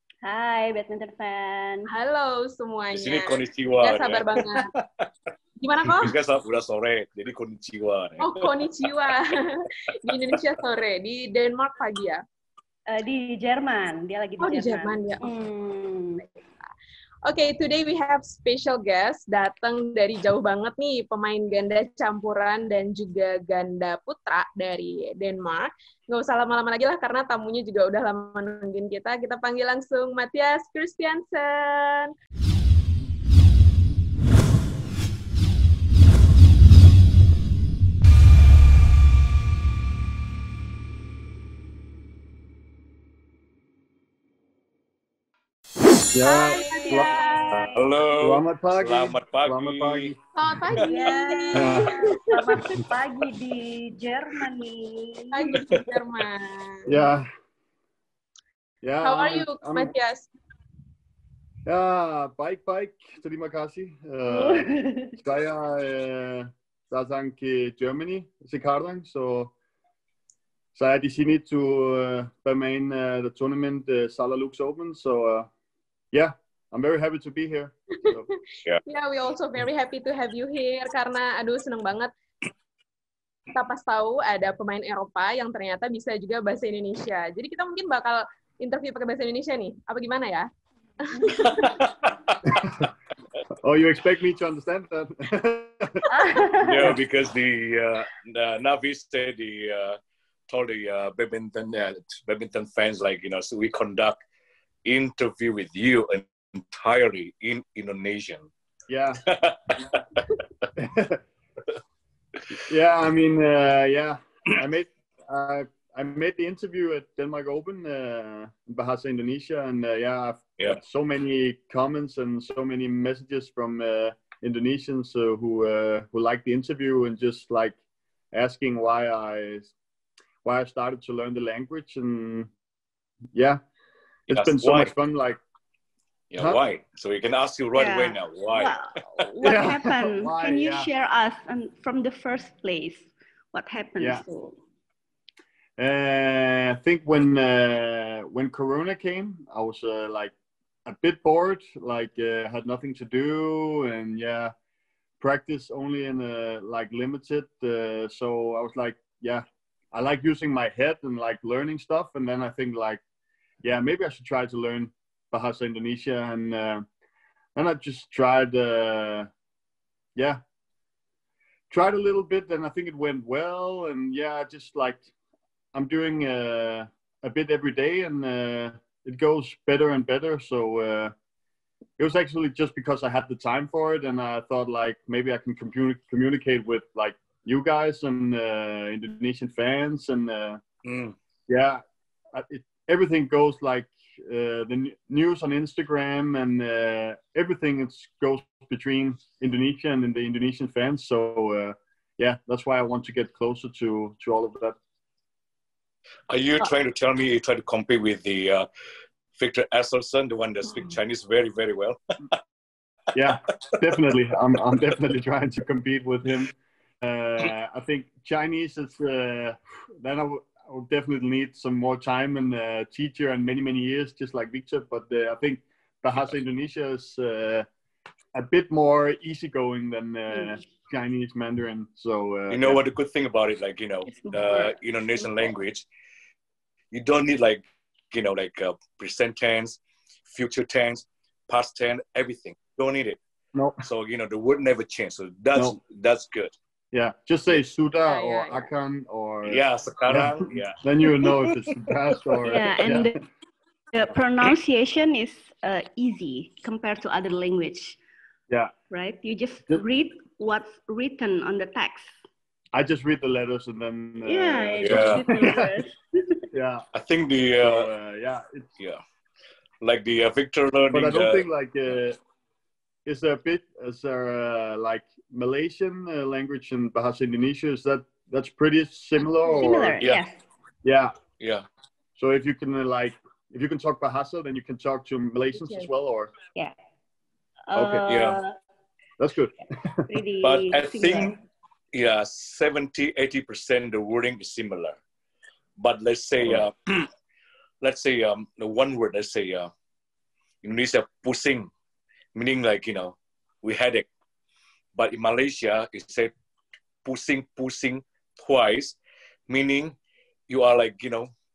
Hai badminton fan. Halo semuanya. Di sini konnichiwa. Gak sabar banget. Gimana kok? Juga udah sore, jadi konnichiwa. nih. Oh, konnichiwa. di Indonesia sore, di Denmark pagi ya? Eh, di Jerman, dia lagi di Oh, di Jerman. Jerman ya. Hmm. Oke, today we have special guest datang dari jauh banget nih, pemain ganda campuran dan juga ganda putra dari Denmark. Nggak usah lama-lama lagi lah, karena tamunya juga udah lama nungguin kita. Kita panggil langsung Matthias Christiansen. Ya, Hai. Halo. selamat pagi. Selamat pagi. Selamat pagi. Selamat pagi. Ya, selamat pagi di Jerman nih. Pagi di Jerman. Ya. Ya. How are you, I'm- Matthias? Ya, baik-baik. Terima kasih. Eh, saya eh, datang ke Germany sekarang, so saya di sini to uh, bermain uh, the tournament uh, Salalux Open. So uh, yeah, I'm very happy to be here. So, Yeah, we also very happy to have you here karena aduh seneng banget kita pas tahu ada pemain Eropa yang ternyata bisa juga bahasa Indonesia. Jadi kita mungkin bakal interview pakai bahasa Indonesia nih. Apa gimana ya? oh, you expect me to understand that? Yeah, because the uh, the Navi said the uh, told the uh, badminton uh, badminton fans like you know so we conduct interview with you entirely in Indonesian. yeah. yeah, I mean, uh, yeah, I made uh, I made the interview at Denmark Open, uh, in Bahasa Indonesia, and uh, yeah, I've Yeah. got so many comments and so many messages from uh, Indonesians uh, who uh, who liked the interview and just like asking why I why I started to learn the language, and yeah, it's Yes, been so why? much fun. Like, Yeah, Huh? why? So we can ask you right Yeah. away now. Why? Wow. What Yeah. happened? Why, Can you yeah. share us um, from the first place? What happened? Yeah. So, Uh, I think when uh, when Corona came, I was uh, like a bit bored, like uh, had nothing to do, and yeah, practice only in a like limited. Uh, so I was like, yeah, I like using my head and like learning stuff, and then I think like, yeah, maybe I should try to learn Bahasa Indonesia, and uh, and I just tried, uh, yeah, tried a little bit, and I think it went well, and yeah, I just like I'm doing uh, a bit every day, and uh, it goes better and better. So uh, it was actually just because I had the time for it, and I thought like maybe I can commu- communicate with like you guys and uh, Indonesian fans, and uh, Mm. yeah, I- it, everything goes like uh, the n- news on Instagram and uh, everything it goes between Indonesia and the Indonesian fans. So uh, yeah, that's why I want to get closer to to all of that. Are you trying to tell me you try to compete with the uh, Viktor Axelsen, the one that speaks Chinese very, very well? yeah, definitely. I'm I'm definitely trying to compete with him. Uh, I think Chinese is uh, then I would I would definitely need some more time and uh, teacher and many many years, just like Viktor. But uh, I think Bahasa Indonesia is uh, a bit more easygoing than uh, Chinese Mandarin. So uh, you know yeah. what the good thing about it, like you know, It's uh, more Indonesian language, you don't need like you know like uh, present tense, future tense, past tense, everything. Don't need it. No. So you know the word never change. So that's No. that's good. Yeah, just say Suda Yeah, or yeah, yeah. Akan or Yeah, sekarang, yeah. Then you know if it's the past or yeah, and The, the pronunciation is uh, easy compared to other language. Yeah. Right? You just Just- read what's written on the text. I just read the letters and then uh, yeah, yeah. you just read the words. yeah. I think the So, uh, uh, yeah, it's yeah, like the uh, Viktor learning. but I don't uh, think like uh, is there a bit is there uh, like Malaysian uh, language and Bahasa Indonesia? Is that that's pretty similar? Or? Similar, Yeah. yes. Yeah. Yeah. So if you can uh, like, if you can talk Bahasa, then you can talk to Malaysians as well, or yeah. Okay, yeah. that's good. But I similar. think, yeah, 70, 80% the wording is similar. But let's say, uh, let's say um, the one word, let's say uh, Indonesia pusing, meaning like, you know, we headache. But in Malaysia, it said pusing, pusing twice, meaning you are like, you know,